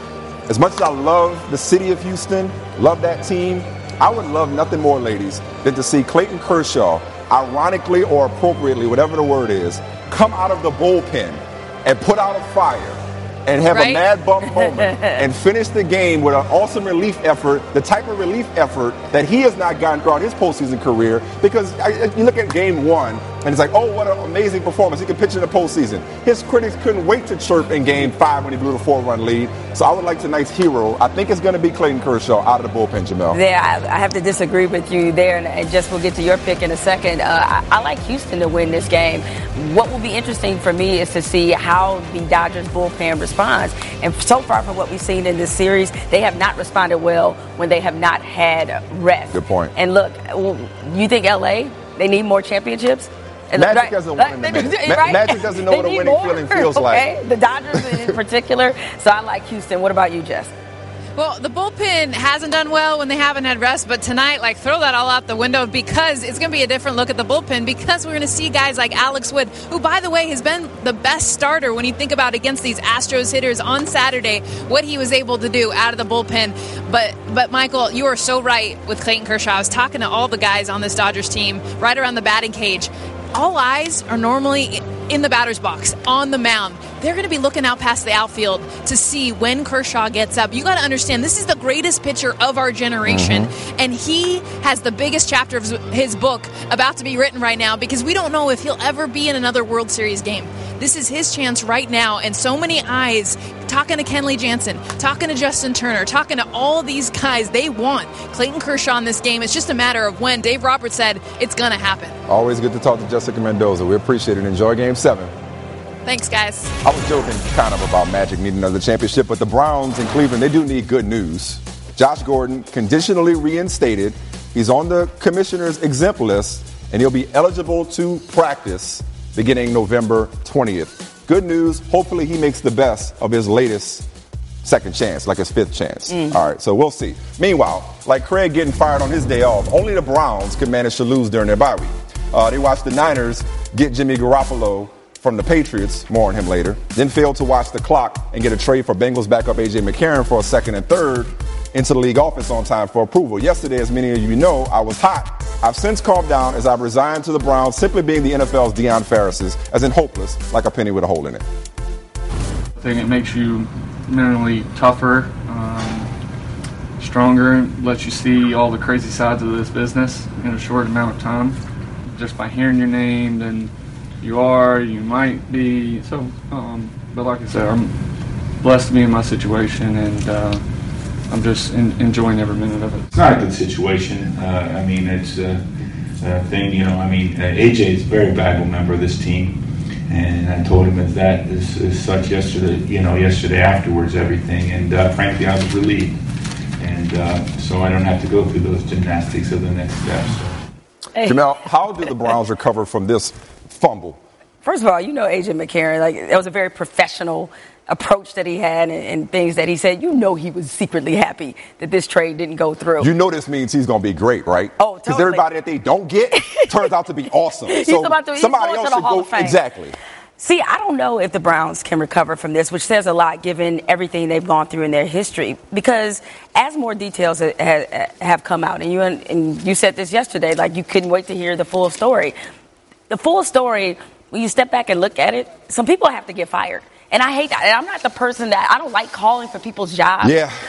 As much as I love the city of Houston, love that team, I would love nothing more, ladies, than to see Clayton Kershaw, ironically or appropriately, whatever the word is, come out of the bullpen and put out a fire and have a MadBum moment and finish the game with an awesome relief effort, the type of relief effort that he has not gotten throughout his postseason career. Because I, you look at game one, and it's like, oh, what an amazing performance. He can pitch in the postseason. His critics couldn't wait to chirp in game five when he blew the four run lead. So I would like tonight's hero. I think it's going to be Clayton Kershaw out of the bullpen, Jemele. Yeah, I, I have to disagree with you there, and, and just we'll get to your pick in a second. Uh, I, I like Houston to win this game. What will be interesting for me is to see how the Dodgers bullpen responds. And so far from what we've seen in this series, they have not responded well when they have not had rest. Good point. And look, you think LA they need more championships? And Magic right- doesn't right- win in the minute. Ma- right? Magic doesn't know what a winning more, feeling feels like. The Dodgers in particular. So I like Houston. What about you, Jess? Well, the bullpen hasn't done well when they haven't had rest, but tonight, like, throw that all out the window because it's going to be a different look at the bullpen because we're going to see guys like Alex Wood, who, by the way, has been the best starter when you think about against these Astros hitters on Saturday, what he was able to do out of the bullpen. But, but Michael, you are so right with Clayton Kershaw. I was talking to all the guys on this Dodgers team right around the batting cage. All eyes are normally in the batter's box, on the mound. They're going to be looking out past the outfield to see when Kershaw gets up. You got to understand, this is the greatest pitcher of our generation, mm-hmm. and he has the biggest chapter of his book about to be written right now because we don't know if he'll ever be in another World Series game. This is his chance right now, and so many eyes talking to Kenley Jansen, talking to Justin Turner, talking to all these guys. They want Clayton Kershaw in this game. It's just a matter of when. Dave Roberts said it's going to happen. Always good to talk to Jessica Mendoza. We appreciate it. Enjoy game seven. Thanks, guys. I was joking kind of about Magic needing another championship, but the Browns in Cleveland, they do need good news. Josh Gordon, conditionally reinstated. He's on the commissioner's exempt list, and he'll be eligible to practice beginning November 20th. Good news. Hopefully, he makes the best of his latest second chance, like his fifth chance. Mm. All right, so we'll see. Meanwhile, like Craig getting fired on his day off, only the Browns could manage to lose during their bye week. Uh, they watched the Niners get Jimmy Garoppolo from the Patriots, more on him later, then failed to watch the clock and get a trade for Bengals backup A.J. McCarron for a second and third into the league office on time for approval. Yesterday, as many of you know, I was hot. I've since calmed down as I've resigned to the Browns, simply being the NFL's Deion Ferris's, as in hopeless, like a penny with a hole in it. I think it makes you mentally tougher, um, stronger and lets you see all the crazy sides of this business in a short amount of time. Just by hearing your name, then you are, you might be. So, um, but like I said, I'm blessed to be in my situation, and uh, I'm just in, enjoying every minute of it. It's not a good situation. Uh, I mean, it's a, a, thing, you know. I mean, uh, AJ is a very valuable member of this team, and I told him as that as, as such yesterday. You know, yesterday afterwards, everything, and uh, frankly, I was relieved, and uh, so I don't have to go through those gymnastics of the next steps. Hey. Jemele, how did the Browns recover from this fumble? First of all, you know AJ McCarron, like it was a very professional approach that he had and, and, things that he said, you know he was secretly happy that this trade didn't go through. You know this means he's going to be great, right? Oh, Because totally. everybody that they don't get turns out to be awesome. so to, somebody else should go exactly. See, I don't know if the Browns can recover from this, which says a lot given everything they've gone through in their history. Because as more details have come out, and you and you said this yesterday, like you couldn't wait to hear the full story. The full story, when you step back and look at it, some people have to get fired. And I hate that. And I'm not the person that I don't like calling for people's jobs. Yeah.